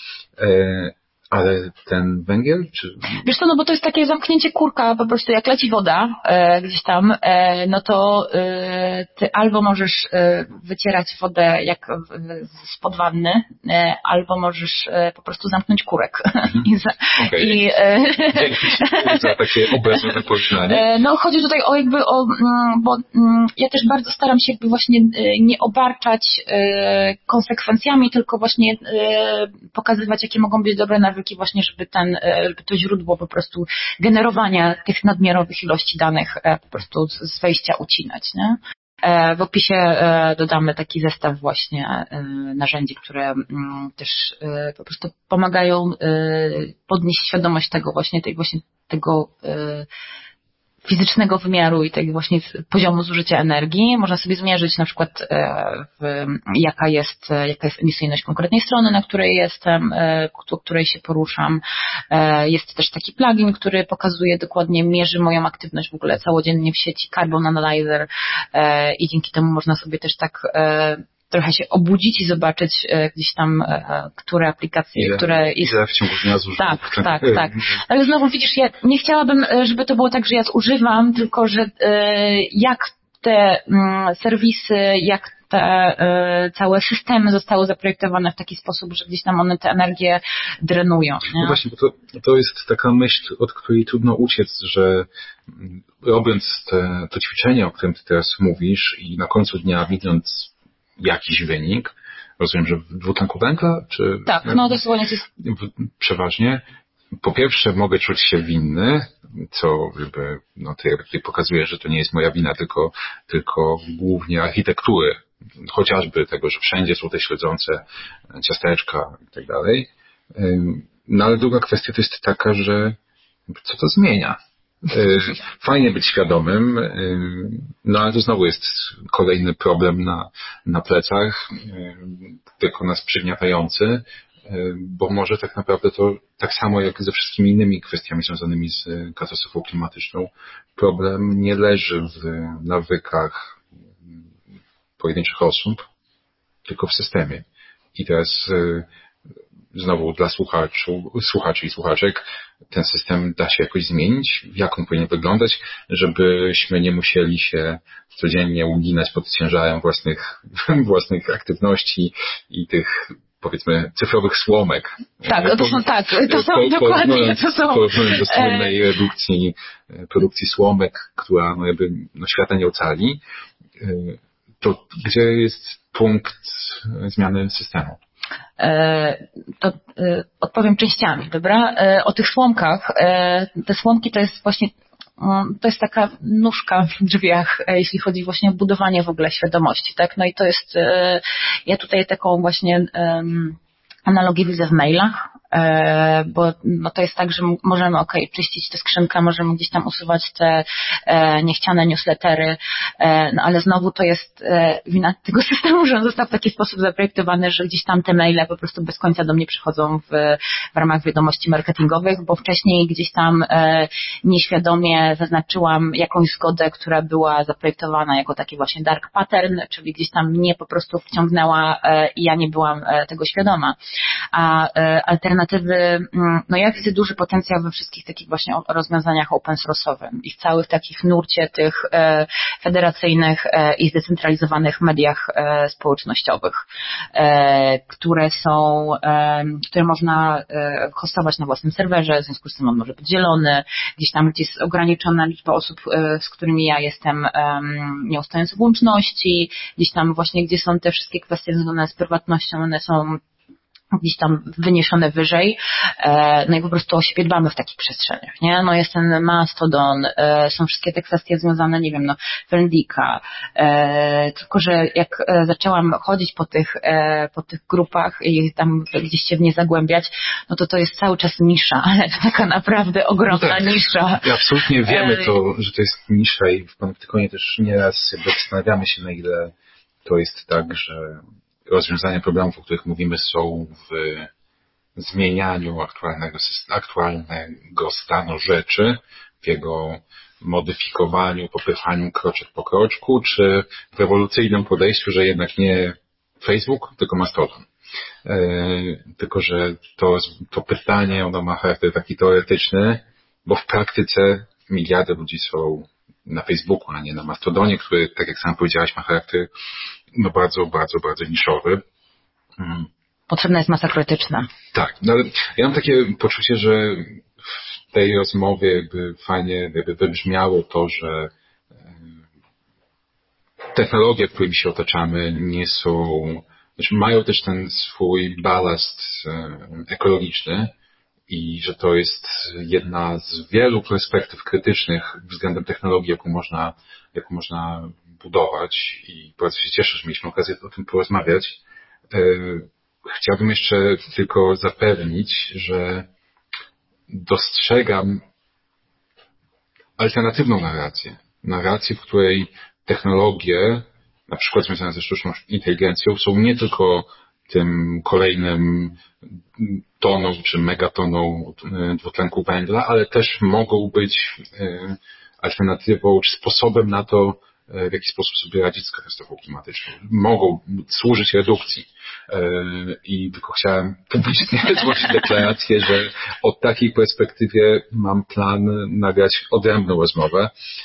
e, Ale ten węgiel? Czy... Wiesz co, no bo to jest takie zamknięcie kurka, po prostu jak leci woda e, gdzieś tam, e, no to e, ty albo możesz e, wycierać wodę jak spod wanny, e, albo możesz e, po prostu zamknąć kurek. Mhm. I, za, okay. i Dzięki za takie porównanie. No chodzi tutaj o jakby o, mm, bo mm, ja też bardzo staram się jakby właśnie nie obarczać konsekwencjami, tylko właśnie pokazywać, jakie mogą być dobre nawyki nawyki właśnie, żeby ten, e, żeby to źródło po prostu generowania tych nadmiarowych ilości danych e, po prostu z wejścia ucinać, nie? E, w opisie dodamy taki zestaw właśnie narzędzi, które mm, też po prostu pomagają podnieść świadomość tego właśnie, tej właśnie tego fizycznego wymiaru i tego właśnie poziomu zużycia energii. Można sobie zmierzyć na przykład e, w, jaka, jest, e, jaka jest emisyjność konkretnej strony, na której jestem, e, o której się poruszam. Jest też taki plugin, który pokazuje dokładnie, mierzy moją aktywność w ogóle całodziennie w sieci Carbon Analyzer i dzięki temu można sobie też tak trochę się obudzić i zobaczyć e, gdzieś tam, e, e, które aplikacje, ile, które... Jest... Ile w ciągu dnia zużywa. Tak, tak, tak. Ale znowu widzisz, ja nie chciałabym, żeby to było tak, że ja zużywam, tylko że jak te mm, serwisy, jak te całe systemy zostały zaprojektowane w taki sposób, że gdzieś tam one tę energię drenują. Nie? No właśnie, bo to, to jest taka myśl, od której trudno uciec, że mm, robiąc te, to ćwiczenie, o którym ty teraz mówisz i na końcu dnia widząc jakiś wynik. Rozumiem, że w dwutlenku węgla? Czy, tak, no dosłownie jest... Przeważnie. Po pierwsze mogę czuć się winny, co jakby, no to jakby tutaj pokazuje, że to nie jest moja wina, tylko, tylko głównie architektury, chociażby tego, że wszędzie są te śledzące ciasteczka i tak dalej. No ale druga kwestia to jest taka, że co to zmienia? Y, fajnie być świadomym, y, no ale to znowu jest kolejny problem na, na plecach, y, tylko nas przygniatający, bo może tak naprawdę to tak samo jak ze wszystkimi innymi kwestiami związanymi z katastrofą klimatyczną, problem nie leży w nawykach pojedynczych osób, tylko w systemie. I teraz znowu dla słuchaczu, słuchaczy i słuchaczek ten system da się jakoś zmienić, jak on powinien wyglądać, żebyśmy nie musieli się codziennie uginać pod ciężarem własnych, własnych aktywności i tych powiedzmy cyfrowych słomek. Tak, to są tak, to są po, dokładnie, to są. Porównując do e, redukcji, produkcji słomek, która no jakby no, świata nie ocali, e, to gdzie jest punkt zmiany systemu? E, to e, odpowiem częściami, dobra? E, o tych słomkach. Te słomki to jest właśnie to jest taka nóżka w drzwiach, jeśli chodzi właśnie o budowanie w ogóle świadomości, tak? No i to jest, ja tutaj taką właśnie analogię widzę w mailach, bo no to jest tak, że możemy ok, czyścić tę skrzynkę, możemy gdzieś tam usuwać te e, niechciane newslettery, e, no ale znowu to jest wina tego systemu, że on został w taki sposób zaprojektowany, że gdzieś tam te maile po prostu bez końca do mnie przychodzą w, w ramach wiadomości marketingowych, bo wcześniej gdzieś tam nieświadomie zaznaczyłam jakąś zgodę, która była zaprojektowana jako taki właśnie dark pattern, czyli gdzieś tam mnie po prostu wciągnęła i ja nie byłam tego świadoma. A alternatywa alternatywy, mm, no ja widzę duży potencjał we wszystkich takich właśnie rozwiązaniach open source'owych i w całych takich nurcie tych e, federacyjnych e, i zdecentralizowanych mediach e, społecznościowych, które są, które można hostować na własnym serwerze, w związku z tym on może być dzielony, gdzieś tam, gdzie jest ograniczona liczba osób, z którymi ja jestem, nie ustając w łączności, gdzieś tam właśnie, gdzie są te wszystkie kwestie związane z prywatnością, one są gdzieś tam wyniesione wyżej, e, no i po prostu o siebie dbamy w takich przestrzeniach, nie? No jest ten Mastodon, e, są wszystkie te kwestie związane, nie wiem, no, Friendika, e, tylko że jak zaczęłam chodzić po tych, po tych grupach i tam gdzieś się w nie zagłębiać, no to to jest cały czas nisza, ale taka naprawdę ogromna no tak. nisza. I absolutnie wiemy to, że to jest nisza i w Panoptykonie też nieraz jakby zastanawiamy się, na ile to jest tak, że rozwiązania problemów, o których mówimy, są w zmienianiu aktualnego, aktualnego stanu rzeczy, w jego modyfikowaniu, popychaniu kroczek po kroczku, czy w rewolucyjnym podejściu, że jednak nie Facebook, tylko Mastodon. E, tylko, że to, to pytanie, ono ma charakter taki teoretyczny, bo w praktyce miliardy ludzi są na Facebooku, a nie na Mastodonie, który, tak jak sam powiedziałaś, ma charakter no bardzo, bardzo, bardzo niszowy. Mm. Potrzebna jest masa krytyczna. Tak, no ale ja mam takie poczucie, że w tej rozmowie jakby fajnie jakby wybrzmiało to, że technologie, którymi się otaczamy, nie są, znaczy mają też ten swój balast e, ekologiczny i że to jest jedna z wielu perspektyw krytycznych względem technologii, jaką można, jaką można budować i bardzo się cieszę, że mieliśmy okazję o tym porozmawiać. E, chciałbym jeszcze tylko zapewnić, że dostrzegam alternatywną narrację. Narrację, w której technologie, na przykład związane ze sztuczną inteligencją, są nie tylko tym kolejnym toną czy megatoną e, dwutlenku węgla, ale też mogą być e, alternatywą czy sposobem na to, e, w jaki sposób sobie radzić z katastrofą klimatyczną. Mogą służyć redukcji. I tylko chciałem publicznie zgłosić deklarację, że od takiej perspektywie mam plan nagrać odrębną rozmowę